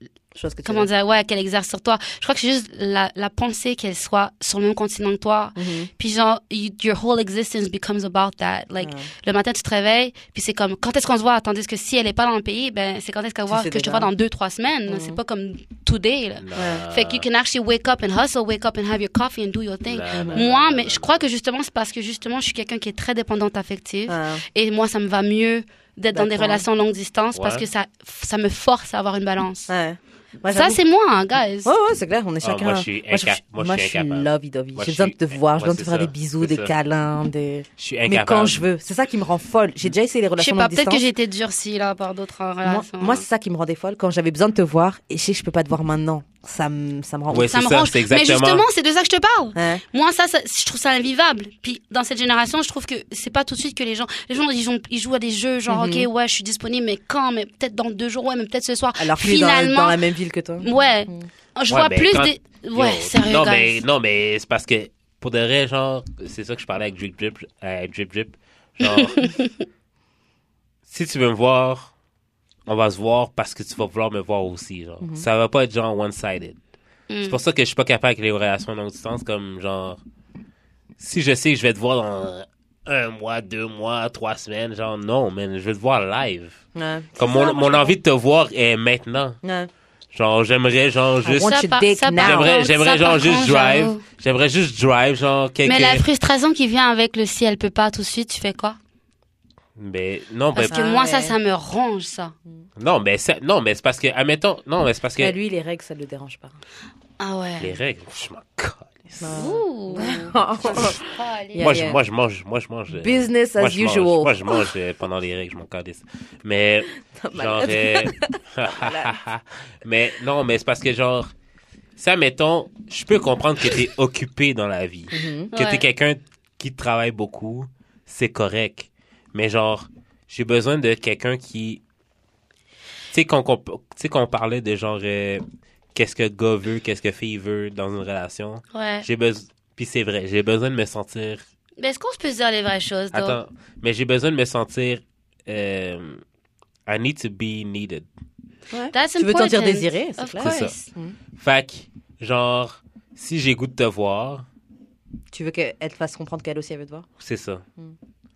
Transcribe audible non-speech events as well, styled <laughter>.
je vois ce que tu comment veux dire. dire ouais qu'elle exerce sur toi. Je crois que c'est juste la, la pensée qu'elle soit sur le même continent que toi. Mhm. Puis genre you- your whole existence becomes about that. Like Ouais. le matin tu te réveilles, puis c'est comme quand est-ce qu'on se voit tandis que si elle est pas dans le pays, ben c'est quand est-ce qu'elle Tu voit sais que je déjà. te vois dans deux trois semaines. Mm. C'est pas comme today. Là. Non. Euh. Fait que you can actually wake up and hustle, wake up and have your coffee and do your thing. Non, non, Moi, non, mais non, je non. crois que justement, c'est parce que justement, je suis quelqu'un qui est très dépendante affective. Ouais. Et moi, ça me va mieux d'être dans Ah. des D'accord. relations longue distance parce Ouais. que ça, ça me force à avoir une balance. Ouais. Moi, ça, j'avoue- c'est moi, hein, guys. Ouais, ouais, c'est clair, on est Ah, chacun. moi, je suis Moi, je- inca- moi, je moi, suis je suis incapable. lovey-dovey. Moi, J'ai je besoin de suis- te voir, j'ai ouais, besoin de te c'est faire ça. des bisous, C'est des ça. câlins, des. Je suis Mais incapable. quand je veux, c'est ça qui me rend folle. J'ai déjà essayé les Je sais relations pas, longue peut-être distance. que j'ai été durcie là par d'autres Moi, euh, relations. moi, c'est ça qui me rendait folle quand j'avais besoin de te voir et je sais que je peux pas te voir maintenant. Ça me, ça me rend. Ouais, ça c'est me ça, range. c'est Mais exactement. justement, c'est de ça que je te parle. Hein Moi, ça, ça, je trouve ça invivable. Puis, dans cette génération, je trouve que c'est pas tout de suite que les gens, les gens, ils, ont- ils jouent à des jeux, genre, Mhm. ok, ouais, je suis disponible, mais quand, mais peut-être dans deux jours, ouais, mais peut-être ce soir. Alors que lui, dans- Finalement- dans la même ville que toi. Ouais. Mhm. Je Ouais, vois ben, plus quand- des, Yo, ouais, sérieux, Non, guys. mais, non, mais c'est parce que, pour de vrai, genre, c'est ça que je parlais avec Drip Drip. euh, Drip Drip. <laughs> Genre, si tu veux me voir, on va se voir parce que tu vas vouloir me voir aussi. Genre. Ça va pas être genre one-sided. Mhm. Mm. C'est pour ça que je suis pas capable avec les relations à longue distance, comme genre, si je sais que je vais te voir dans un mois, deux mois, trois semaines, genre, non, man, je veux te voir live. Ouais. Comme C'est ça, moi, mon, mon je envie de te voir est maintenant. comprends. Ouais. Genre, j'aimerais, genre, juste. want Ça, your par- dick ça, now. par J'aimerais, contre, Ah, ça, j'aimerais par genre juste contre, drive. j'avoue. J'aimerais juste drive, genre quelqu'un. Mais la frustration qui vient avec le si elle peut pas tout de suite, tu fais quoi Mais non, mais Parce que Ah moi ouais. ça, ça me range ça. non, mais c'est, non, mais c'est parce que, admettons, non, mais c'est parce que Mais lui, les règles, ça le dérange pas. Ah les ouais. règles, je m'en calisse. Ouh. <laughs> Yeah, moi, yeah. Je, moi, je mange, moi, je mange. euh, Business moi, as je mange- usual. moi, je mange euh, pendant les règles, je m'en calisse. <laughs> Mais Oh <laughs> Bah, genre, euh, <laughs> mais non, mais c'est parce que genre, ça, mettons, je peux comprendre que t'es occupé dans la vie. Mhm. que t'es Ouais. quelqu'un qui travaille beaucoup, c'est correct. Mais genre, j'ai besoin de quelqu'un qui... Tu sais, qu'on qu'on- tu sais qu'on parlait de genre... euh, qu'est-ce que gars veut, qu'est-ce que fille veut dans une relation. Ouais. J'ai besoin... Puis c'est vrai, j'ai besoin de me sentir... Mais est-ce qu'on se peut se dire les vraies choses donc Attends, mais j'ai besoin de me sentir... euh, I need to be needed. That's Tu veux te sentir important. désiré, c'est Of clair. C'est ça. course. Fait que, genre, si j'ai goût de te voir, Tu veux qu'elle te fasse comprendre qu'elle aussi elle veut te voir C'est ça. Mm.